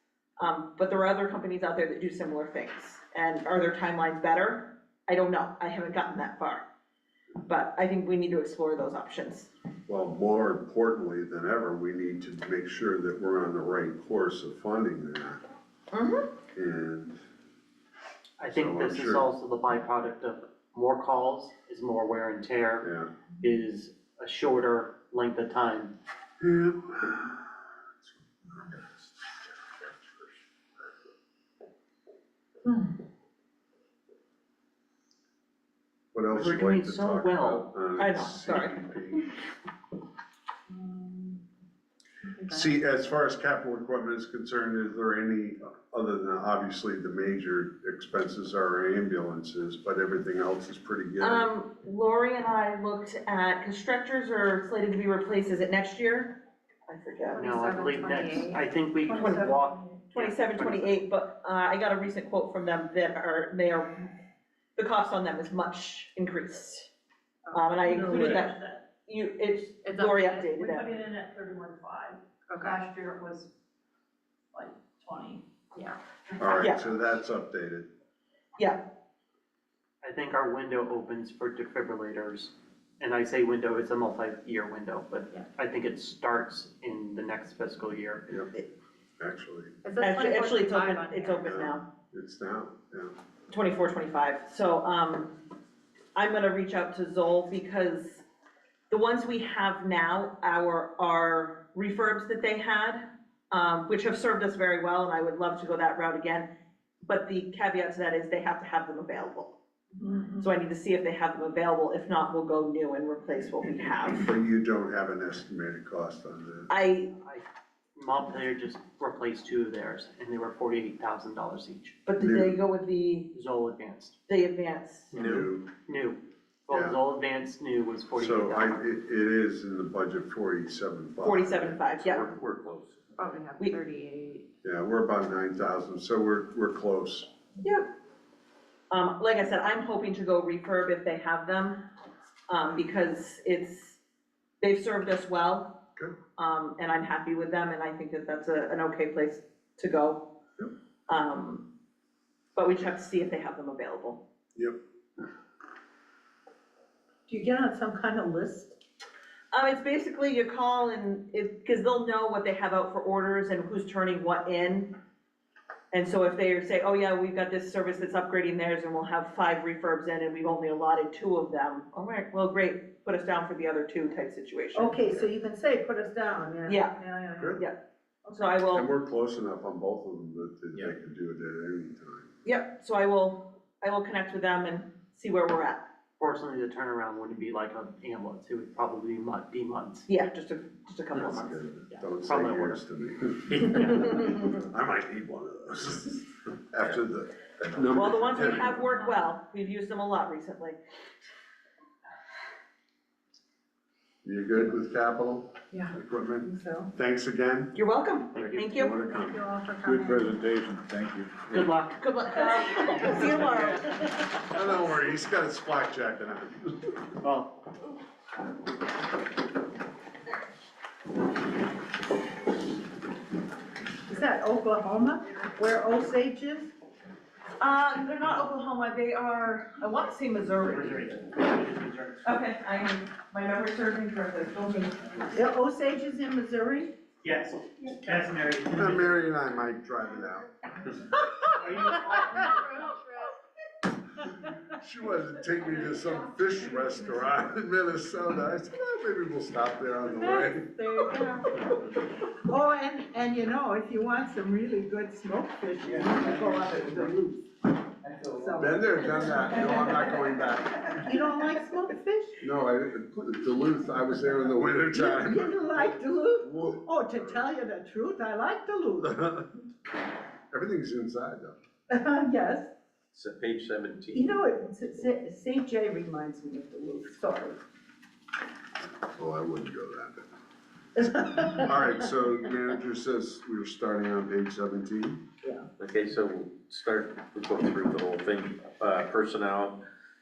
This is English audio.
Um, but there are other companies out there that do similar things, and are their timelines better? I don't know, I haven't gotten that far. But I think we need to explore those options. Well, more importantly than ever, we need to make sure that we're on the right course of funding that. Mhm. And, I So think I'm this is sure- also the byproduct of more calls is more wear and tear, yeah, is a shorter length of time. yeah. What else We're would you doing like to so talk well. about? on I know, sorry. CPP? See, as far as capital equipment is concerned, is there any, other than obviously the major expenses are our ambulances, but everything else is pretty good? Um, Lori and I looked at, cause stretchers are slated to be replaced, is it next year? I forget. No, I 27, believe next, 28. I think we can 27, walk, Twenty-seven, twenty-eight, but, uh, I got a recent quote from them that are, they are, the cost on them is much increased. Um, and I included that, you, it's, It's up. Lori We updated put that. it in at thirty-one five, Okay, last year it was like twenty. All yeah. right, so that's updated. I think our window opens for defibrillators. And I say window, it's a multi-year window, but Yeah. I think it starts in the next fiscal year. Actually, it says Actually, actually, it's 24.5 open, on it's here. open now. it's down, yeah. 24, 25. So, um, I'm gonna reach out to Zoll because the ones we have now, our, our refurbs that they had, um, which have served us very well, and I would love to go that route again. But the caveat to that is they have to have them available. So I need to see if they have them available. If not, we'll go new and replace what we have. But you don't have an estimated cost on that. I, Montpelier just replaced two of theirs and they were forty-eight thousand dollars each. but did they go with the, Zoll Advanced, the advanced? New, new. Well, Yeah. Zoll Advanced new was forty-eight so I, thousand. it, it is in the budget forty-seven five. 47.5, yeah. We're, we're close. Oh, we have We- thirty-eight. Yeah, we're about nine thousand, so we're, we're close. Um, like I said, I'm hoping to go refurb if they have them, um, because it's, they've served us well. Good. Um, and I'm happy with them, and I think that that's a, an okay place to go. Yep. Um, but we just have to see if they have them available. Do you get on some kind of list? Um, it's basically you call and it, because they'll know what they have out for orders and who's turning what in. And so if they say, oh yeah, we've got this service that's upgrading theirs and we'll have five refurbs in and we've only allotted two of them, all right, well, great, put us down for the other two type situation. Okay, so you can say, put us down, yeah. Yeah. Yeah, yeah, yeah. Good. So I And will, we're close enough on both of them that that they can do it at any time. yep, so I will, I will connect with them and see where we're at. Fortunately, the turnaround wouldn't be like an ambulance, it would probably be mon- be months. Yeah, just a, just a couple of That's months. good. Yeah. Don't say Probably yours to me. I might need one of those after the. Well, the ones we have worked well, we've used them a lot recently. You good with capital? Yeah. I Equipment? think so. Thanks again. You're welcome, Thank you. thank you. wanna come? Thank you all for coming. Good presentation, thank you. Good luck. Good luck, Carl. See you tomorrow. Oh, don't worry, he's got his flak jacket on. Well, Is that Oklahoma, where Osage is? Uh, they're not Oklahoma, they are, I want to say Missouri. Okay, I, my memory serves me correctly, don't me. Yeah, Osage is in Missouri? Yes, that's Mary. Now, Mary and I might drive it out. She wanted to take me to some fish restaurant in Minnesota. I said, "Well, maybe we'll stop there on the way. There you go. Oh, and, and you know, if you want some really good smoked fish, you have to go up to the roof. So, Been there, done that. No, I'm not going back. you don't like smoked fish? No, I, Duluth, I was there in the winter You time. didn't like Duluth? Oh, to tell you the truth, I like Duluth. Everything's inside though. Yes, So page seventeen. you know, it- S- S- St. J reminds me of Duluth, sorry. Oh, I wouldn't go that. bad. All right, so manager says we were starting on page seventeen. Okay, so we'll start, we'll go through the whole thing, uh, personnel.